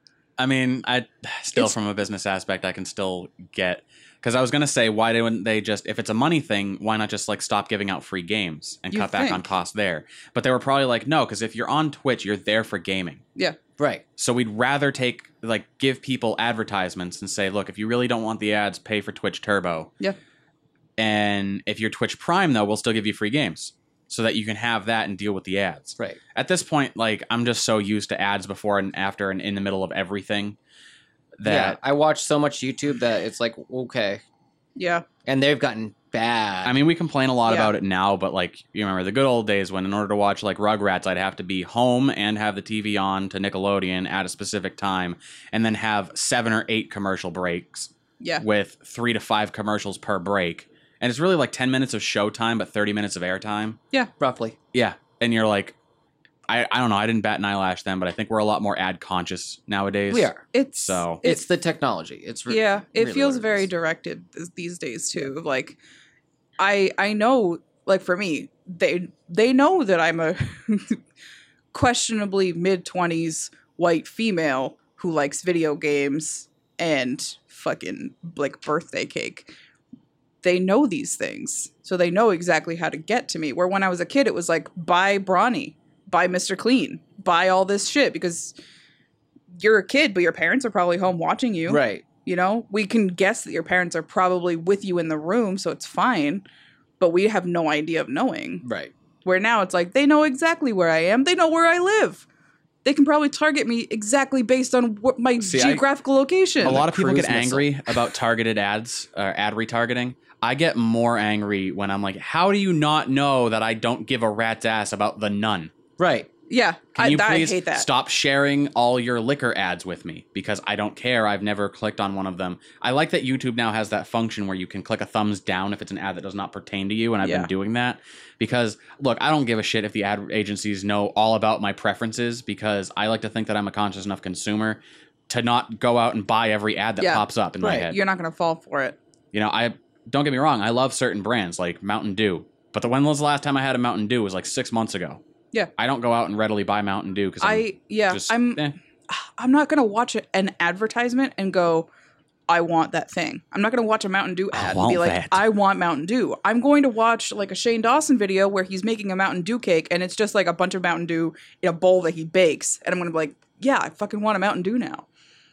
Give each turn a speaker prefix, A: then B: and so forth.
A: I mean, I still
B: It's-
A: from a business aspect, I can still get because I was gonna say why didn't they just if it's a money thing, why not just like stop giving out free games and
B: You
A: cut back on
B: think.
A: cost there? But they were probably like, no, because if you're on Twitch, you're there for gaming.
C: Right.
A: So we'd rather take like give people advertisements and say, look, if you really don't want the ads, pay for Twitch Turbo.
B: Yeah.
A: And if you're Twitch Prime though, we'll still give you free games so that you can have that and deal with the ads.
C: Right.
A: At this point, like I'm just so used to ads before and after and in the middle of everything
C: yeah.
A: that
C: I watch so much YouTube that it's like, okay.
B: Yeah,
C: And they've gotten bad.
A: I mean, we complain a lot
B: Yeah.
A: about it now, but like you remember the good old days when, in order to watch like Rugrats, I'd have to be home and have the TV on to Nickelodeon at a specific time, and then have seven or eight commercial breaks
B: yeah,
A: with three to five commercials per break, and it's really like ten minutes of show time, but thirty minutes of airtime.
C: roughly.
A: Yeah, and you're like, I I don't know, I didn't bat an eyelash then, but I think we're a lot more ad conscious nowadays.
C: We are.
B: it's
A: So-
B: it-
C: It's the technology. It's re-
B: yeah, it
C: really
B: feels
C: what it
B: very
C: is.
B: directed th- these days too. of Like, I I know, like for me, they they know that I'm a questionably mid twenties white female who likes video games and fucking like birthday cake. They know these things, so they know exactly how to get to me. Where when I was a kid, it was like buy Brawny, buy Mister Clean, buy all this shit because you're a kid, but your parents are probably home watching you.
C: Right.
B: You know, we can guess that your parents are probably with you in the room, so it's fine, but we have no idea of knowing.
C: Right.
B: Where now it's like they know exactly where I am, they know where I live. They can probably target me exactly based on what my
A: See, I-
B: geographical location.
A: a lot of people
C: cruise
A: get
C: missile.
A: angry about targeted ads or ad retargeting. I get more angry when I'm like, "How do you not know that I don't give a rat's ass about the nun?"
C: Right.
B: yeah,
A: Can
B: I,
A: you
B: that- I
A: please
B: hate that.
A: stop sharing all your liquor ads with me because I don't care. I've never clicked on one of them. I like that YouTube now has that function where you can click a thumbs down if it's an ad that does not pertain to you, and I've
B: Yeah.
A: been doing that because look, I don't give a shit if the ad agencies know all about my preferences because I like to think that I'm a conscious enough consumer to not go out and buy every ad that
B: Yeah.
A: pops up in my
C: Right.
A: head.
B: You're not going to fall for it.
A: You know, I don't get me wrong, I love certain brands like Mountain Dew. But the when was the last time I had a Mountain Dew was like six months ago.
B: Yeah.
A: I don't go out and readily buy Mountain Dew because
B: I yeah,
A: just,
B: I'm
A: eh.
B: I'm not going to watch a- an advertisement and go I want that thing. I'm not going to watch a Mountain Dew
A: I
B: ad and
A: want
B: be like,
A: that.
B: I want Mountain Dew. I'm going to watch like a Shane Dawson video where he's making a Mountain Dew cake and it's just like a bunch of Mountain Dew in a bowl that he bakes. And I'm going to be like, yeah, I fucking want a Mountain Dew now.